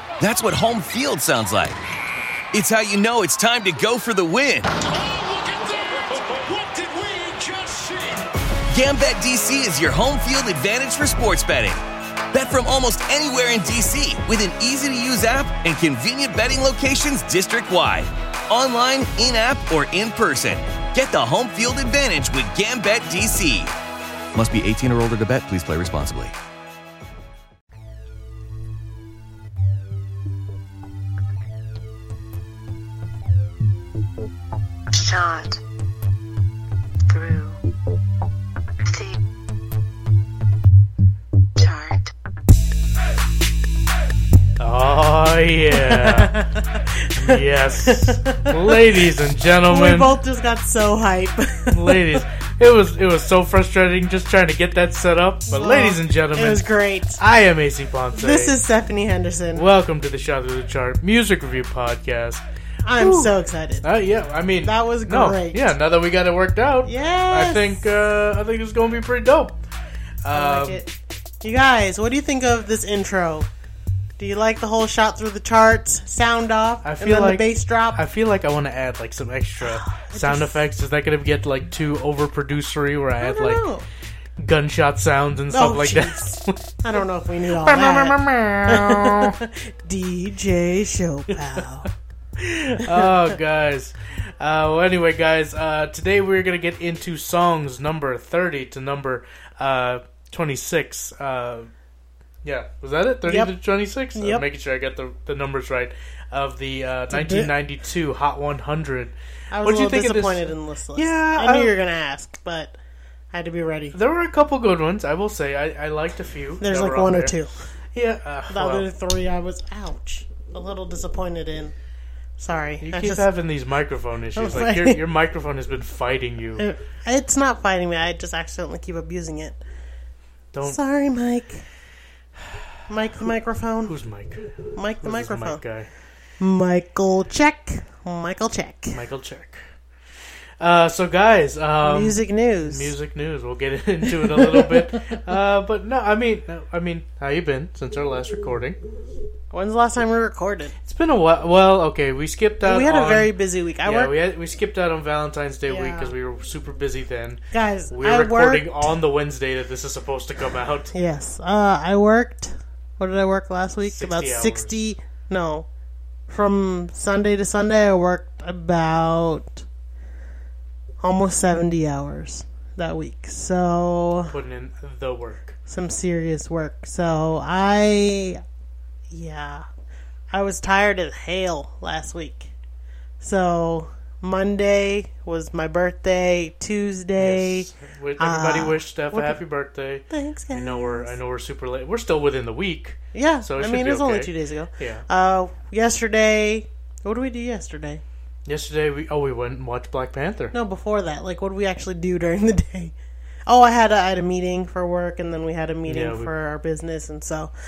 That's what home field sounds like. It's how you know it's time to go for the win. Look at that! What did we just see? Gambit DC is your home field advantage for sports betting. Bet from almost anywhere in DC with an easy to use app and convenient betting locations district wide. Online, in app, or in person. Get the home field advantage with Gambit DC. Must be 18 or older to bet. Please play responsibly. shot through the chart. Oh yeah. yes. Ladies and We gentlemen. both just got so hype. ladies. It was it was so frustrating just trying to get that set up. But ladies and Oh, it gentlemen, was great. I am AC Ponce. This is Stephanie Henderson. Welcome to the Shot Through the Chart Music Review Podcast. I'm so excited. Oh yeah, I mean That was no, great. yeah, now that we got it worked out, Yes. I think uh, I think it's gonna be pretty dope. I like Um, it. You guys, what do you think of this intro? Do you like the whole shot through the charts, sound off, I and feel then like the bass drop? I feel like I want to add like some extra sound effects. Is that going to get like too overproducery where I, I add don't like know. gunshot sounds and stuff Oh, like jeez. I don't know if we need all that. that? DJ Chopin. oh, guys. Uh, well, anyway, guys, uh, today we're going to get into songs number 30 to number uh, 26. Uh, yeah, was that it? 30 Yep. to 26? Yep. I'm making sure I got the, the numbers right of the uh, 1992 Hot 100. I was What'd a little of this- disappointed in this list. Yeah, I knew I- you were going to ask, but I had to be ready. There were a couple good ones, I will say. I, I liked a few. There's that like were on one there. or two. Yeah. Uh, The well, other three, I was ouch, a little disappointed in. Sorry, you I keep just- having these microphone issues. I'm Like your, sorry. your microphone has been fighting you. it's not fighting me. I just accidentally keep abusing it. Don't. Sorry, Mike. Mike the microphone. Who's Mike? Mike the Who's this microphone. Mike guy. Michael check. Michael check. Michael Check. Uh, so guys, um, music. music news. news. We'll get into it a little bit. Uh, but no, I mean, no, I mean, how you been since our last recording? When's the last time we recorded? It's been a while. Well, okay, we skipped out. We had a on- very busy week. I yeah, work, we had, we skipped out on Valentine's Day week 'cause week Yeah. because we were super busy then. guys. We're I recording worked. on the Wednesday that this is supposed to come out. Yes, uh, I worked. What did I work last week? 60 about hours. sixty. No, from Sunday to Sunday, I worked about almost seventy hours that week. So Putting in the work. some serious work. So I, yeah, I was tired as hell last week. So Monday was my birthday. Tuesday, Yes. Wait, Everybody uh, wish Steph a what- happy birthday. thanks guys. I know we're I know we're super late. We're still within the week. Yeah, So it I should mean be it was only okay. two days ago. Yeah. Uh, yesterday, what did we do yesterday? Yesterday we oh we went and watched Black Panther. No, before that, like what did we actually do during the day? Oh, I had a, I had a meeting for work, and then we had a meeting Yeah, we- for our business, and so